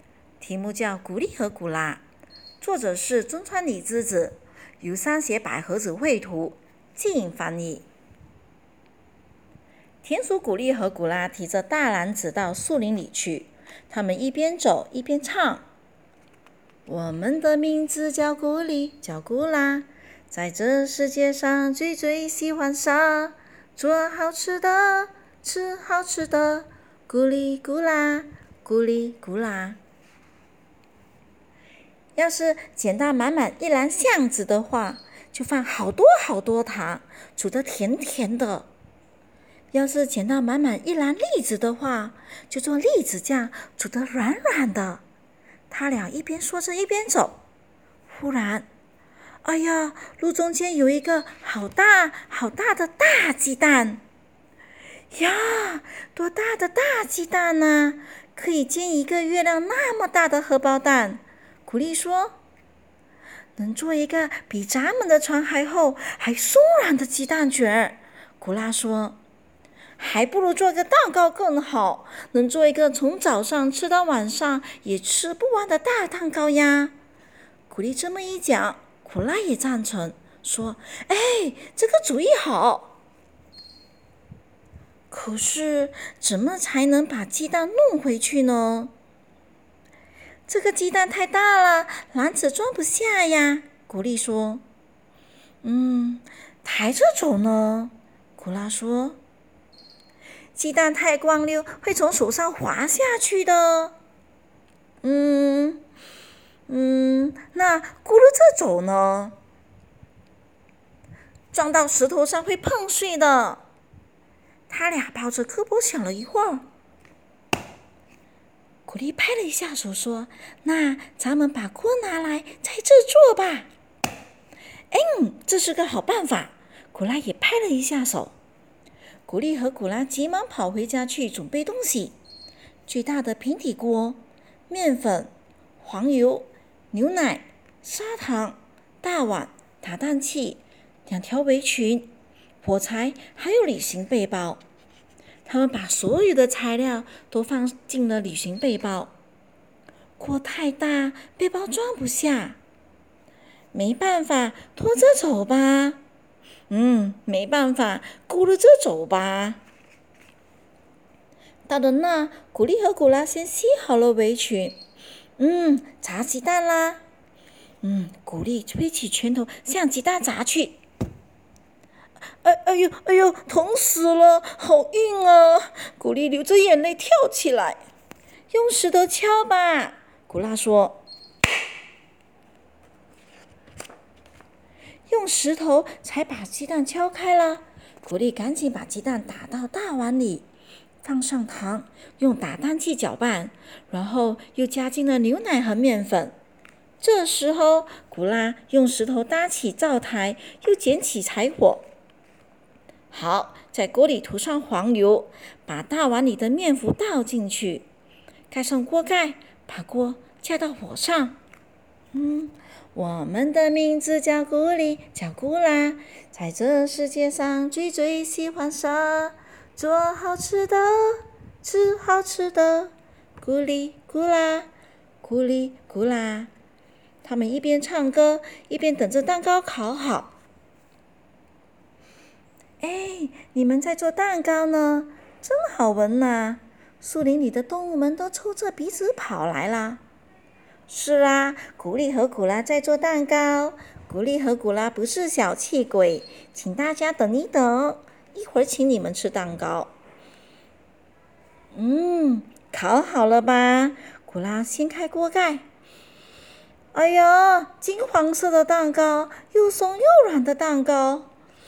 题目叫《古丽和古拉》，作者是中川里之子，由三写百合子绘图，季影翻译。田鼠古丽和古拉提着大篮子到树林里去，他们一边走一边唱：“我们的名字叫古丽，叫古拉。”在这世界上，最最喜欢啥？做好吃的，吃好吃的，咕哩咕啦，咕哩咕啦。要是捡到满满一篮橡子的话，就放好多好多糖，煮的甜甜的。要是捡到满满一篮栗子的话，就做栗子酱，煮的软软的。他俩一边说着一边走，忽然。哎呀，路中间有一个好大好大的大鸡蛋呀！多大的大鸡蛋呢？可以煎一个月亮那么大的荷包蛋。古丽说：“能做一个比咱们的船还厚还松软的鸡蛋卷。”古拉说：“还不如做个蛋糕更好，能做一个从早上吃到晚上也吃不完的大蛋糕呀。”古丽这么一讲。古拉也赞成，说：“哎，这个主意好。可是怎么才能把鸡蛋弄回去呢？这个鸡蛋太大了，篮子装不下呀。”古丽说：“嗯，抬着走呢。”古拉说：“鸡蛋太光溜，会从手上滑下去的。”嗯。嗯，那咕噜着走呢？撞到石头上会碰碎的。他俩抱着胳膊想了一会儿，古丽拍了一下手说：“那咱们把锅拿来在这做吧。”嗯，这是个好办法。古拉也拍了一下手。古丽和古拉急忙跑回家去准备东西：巨大的平底锅、面粉、黄油。牛奶、砂糖、大碗、打蛋器、两条围裙、火柴，还有旅行背包。他们把所有的材料都放进了旅行背包。锅太大，背包装不下。没办法，拖着走吧。嗯，没办法，咕噜着走吧。到了那，古丽和古拉先系好了围裙。嗯，砸鸡蛋啦！嗯，古丽挥起拳头向鸡蛋砸去。哎哎呦哎呦，疼死了，好硬啊！古丽流着眼泪跳起来。用石头敲吧，古拉说。用石头才把鸡蛋敲开了。古丽赶紧把鸡蛋打到大碗里。放上糖，用打蛋器搅拌，然后又加进了牛奶和面粉。这时候，古拉用石头搭起灶台，又捡起柴火。好，在锅里涂上黄油，把大碗里的面糊倒进去，盖上锅盖，把锅架到火上。嗯，我们的名字叫古丽，叫古拉，在这世界上最最喜欢啥？做好吃的，吃好吃的，咕哩咕啦，咕哩咕啦。他们一边唱歌，一边等着蛋糕烤好。哎，你们在做蛋糕呢，真好闻呐！树林里的动物们都抽着鼻子跑来了。是啊，古丽和古拉在做蛋糕。古丽和古拉不是小气鬼，请大家等一等。一会儿请你们吃蛋糕。嗯，烤好了吧？古拉掀开锅盖。哎呀，金黄色的蛋糕，又松又软的蛋糕。